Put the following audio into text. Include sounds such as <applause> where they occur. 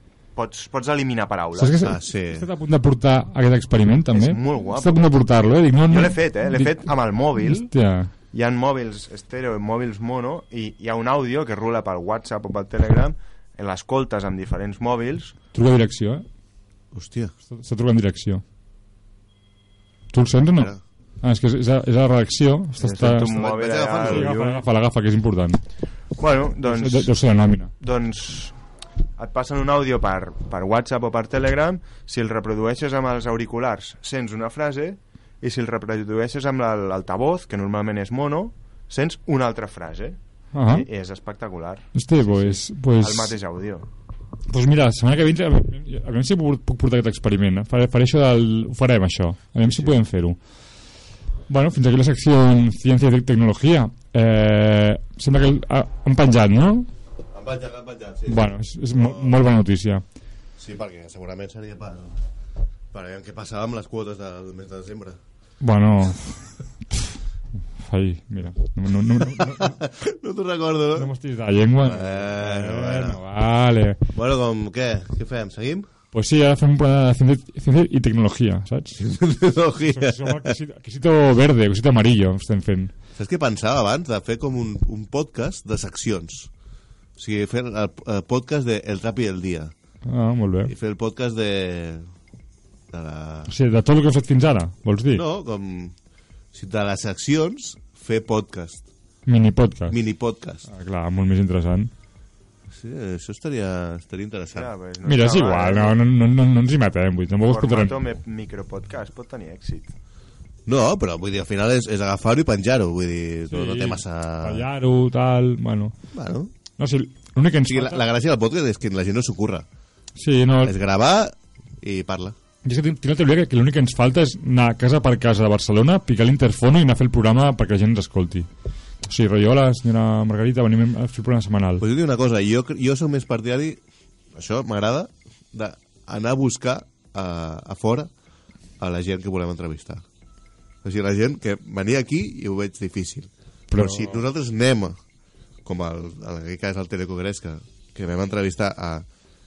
Pots, pots eliminar paraules. Saps que Ah, sí. he estat a punt de portar aquest experiment, també? És molt guapo. He estat a punt de portar-lo, eh? Dic, no, no, Jo l'he fet, eh? L'he dic- fet amb el mòbil. Hòstia. hi ha mòbils estèreo i mòbils mono i hi ha un àudio que rula pel WhatsApp o pel Telegram eh, l'escoltes amb diferents mòbils Truca a direcció, eh? Hòstia. Està- Està trucant direcció. Tu el sents o no? Espera. Ah, és que és, és, a, és a la redacció. Està, està, Sento un està, mòbil vaig allà, agafant-lo. al Agafa, lluny. agafa, l'agafa, que és important. bueno, Deu, doncs, deu ser la nòmina. doncs et passen un àudio per, per WhatsApp o per Telegram si el reprodueixes amb els auriculars sents una frase i si el reprodueixes amb l'al- l'altavoz que normalment és mono sents una altra frase Ah, I, i és espectacular Este, pues, pues, el mateix àudio pues mira, la setmana que ve a veure- a veure si puc puc portar aquest experiment. eh? Faré, faré això del, ho farem, això. A veure si podem fer-ho. Bueno, fins aquí la secció en Ciència i Tecnologia. Eh, sembla que el, ah, han penjat, no? Em vaig, em vaig, sí. Bueno, és, és mo, molt bona notícia. Sí, perquè segurament seria per... Per veure què passava amb les quotes del mes de desembre. Bueno... Ai, mira, no, no, no, no, No t'ho recordo, no no? m'estiris de la llengua. Eh, Eh, Bueno, bueno. Vale. Bueno, com què? Què fem? <laughs> Seguim? Pues sí, eh, ara fem un programa de ciència, ciència i tecnologia, saps? Tecnologia. Som el quesito- quesito verde, quesito amarillo estem fent. Saps què pensava abans? De fer com un, un podcast de seccions. O sigui, fer el, el podcast de El Rap i el Dia. Ah, molt bé. I fer el podcast de... de la... O sigui, de tot el que has fet fins ara, vols dir? No, com... O sigui, de les seccions, fer podcast. Mini podcast. Mini podcast. Ah, clar, molt més interessant. Sí, això estaria, estaria interessant. Clar, pues, no Mira, és està igual, no, mal, no, eh? no, no, no ens hi matem, vull dir, tampoc ho escoltarem. Formato me- micropodcast pot tenir èxit No, però vull dir, al final és, és agafar-ho i penjar-ho. Vull dir, no, no té massa... Tallar-ho, tal, bueno... Bueno, No, sí, l'únic que o ens sigui, la, la gràcia del podcast és que la gent no s'ho curra. Sí, no, És gravar i parla. Jo és que tinc, tinc la teoria que, que l'únic que ens falta és anar casa per casa de Barcelona, picar l'interfono i anar a fer el programa perquè la gent ens escolti. O sigui, rotllo, hola, senyora Margarita, venim a fer el programa setmanal. Pues jo dic una cosa, jo, cre- jo sóc més partidari, això m'agrada, d'anar a buscar a, a fora a la gent que volem entrevistar. O sigui, la gent que venia aquí i ho veig difícil. Però, Però- Però si nosaltres anem, com el, en aquest cas el Telecogrés, que, que vam entrevistar a